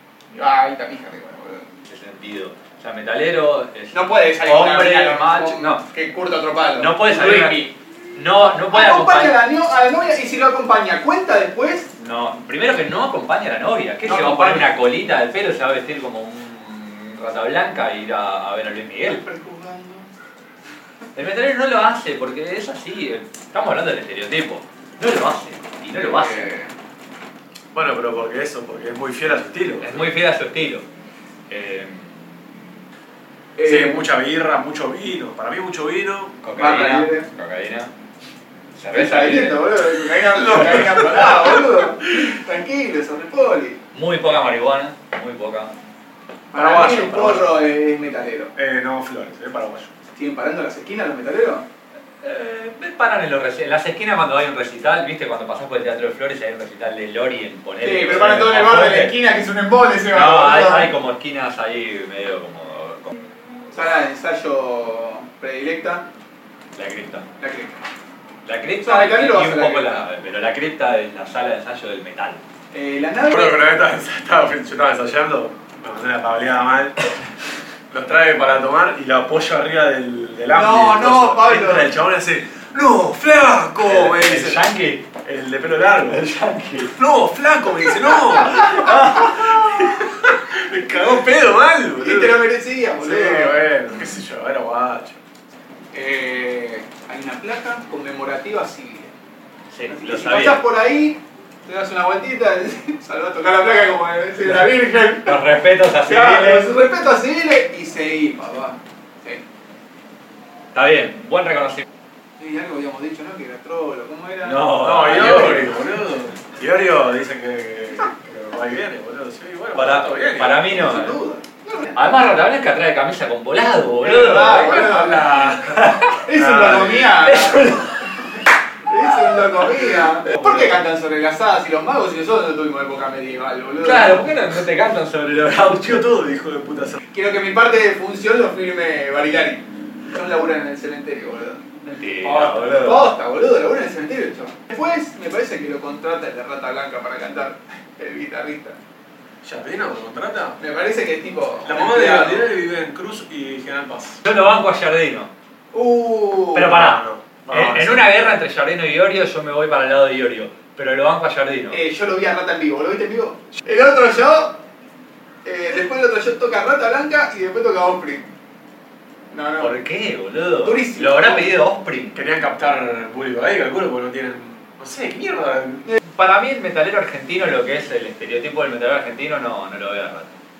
Ay, Ah, está pija arriba, boludo. Ese sentido. O sea, metalero es- No puede salir Hombre, una mina macho, con- no. que curta otro palo. No puede salir una- Ricky. No, no puede Acompaña a acompañar. la, nio- a la novia y si lo acompaña, cuenta después. No, primero que no acompaña a la novia. ¿Qué No se va a poner acompaña. una colita de pelo? Se va a vestir como un rata blanca e ir a, a ver a Luis Miguel. Prejuzgando. El metalero no lo hace porque es así. eh, Estamos hablando del estereotipo. No lo hace. Y no lo hace. Eh, Bueno, pero porque eso, porque es muy fiel a su estilo. Es muy fiel a su estilo. Eh, Sí, eh, mucha birra, mucho vino. Para mí mucho vino. Barra cocaína. libre. Cocaína. Está Cerveza. libre. viendo, boludo. Cocaína- cocaína parada, boludo. Tranquilo, sobre poli. Muy poca marihuana. Muy poca. Para mí el Paraguayo, paraguayo. porro es metalero. Eh, no, Flores, es paraguayo. ¿Siguen parando las esquinas los metaleros? Eh, me paran en, los reci- en las esquinas cuando hay un recital, ¿viste? Cuando pasás por el Teatro de Flores y hay un recital de Lori en Sí, Ponele. pero paran todo en el Ponele. borde de la esquina que es un embole ese No, hay, boludo. hay como esquinas ahí medio como, como Sala de ensayo predilecta, la cripta. la cripta. La Ah, cripta el y canelo va a un ser la poco la cripta. nave, pero la cripta es la sala de ensayo del metal. Eh, la Bueno, nave. pero una vez estaba, estaba- yo estaba ensayando, me mandé la pableada mal. Los trae para tomar y la apoyo arriba del, del amplio. No, no, Entonces, Pablo. entra el chabón y hace, no, flaco, me el, el dice. yankee, El de pelo largo. el yankee. No, flaco, me dice, no. me cagó pedo mal, Y boludo. te lo merecías, Sí, boludo. bueno, qué sé yo, era guacho. Eh, hay una placa conmemorativa civil. Sí, Así que lo si pasás sabía. por ahí, te das una vueltita, salvás a tocar la placa como debe ser la Virgen. Los respetos a Claro, civiles. su respeto a civiles y seguí, papá. Sí. pues. Está bien, buen reconocimiento. Y algo habíamos dicho, ¿no? Que era trolo, ¿cómo era? No, No, no, Iorio, boludo. Iorio dicen que, que va y viene, boludo. Sí, bueno, Para, todo viene. para mí no. Sin eh. duda. Además, Rata Blanca trae camisa con volado, verdad, boludo. boludo. Ah, Habla. Eso Ah, lo comía. Eso lo comía. ¿Por qué cantan sobre las hadas y los magos si nosotros no tuvimos época medieval, boludo? Claro, ¿por qué no, no te cantan sobre los Yo gauchos? todo, hijo de puta. Quiero que mi parte de función lo firme Barilari. Yo laburo en el cementerio, boludo. Mentira, boludo. Posta, boludo, labura en el cementerio, yo. Después me parece que lo contrata el de Rata Blanca para cantar, el guitarrista. ¿Ya vino? ¿Lo contrata? Me parece que es tipo. La mamá de empleado. Gabriel vive en Cruz y General Paz. Yo lo banco a Jardino. Uh. Pero pará. No, no. En, en una guerra entre Jardino y Iorio, yo me voy para el lado de Iorio. Pero lo banco a Jardino. Eh, yo lo vi a Rata en vivo, ¿lo viste en vivo? El otro yo, eh, después el otro yo toca Rata Blanca y después toca Osprey. No, no. ¿Por qué, boludo? Durísimo. Lo habrá pedido Ospring. Querían captar público ahí, calculo, porque no tienen. No sé, qué mierda. Para mí, el metalero argentino, lo que es el estereotipo del metalero argentino, no, no lo veo a rato.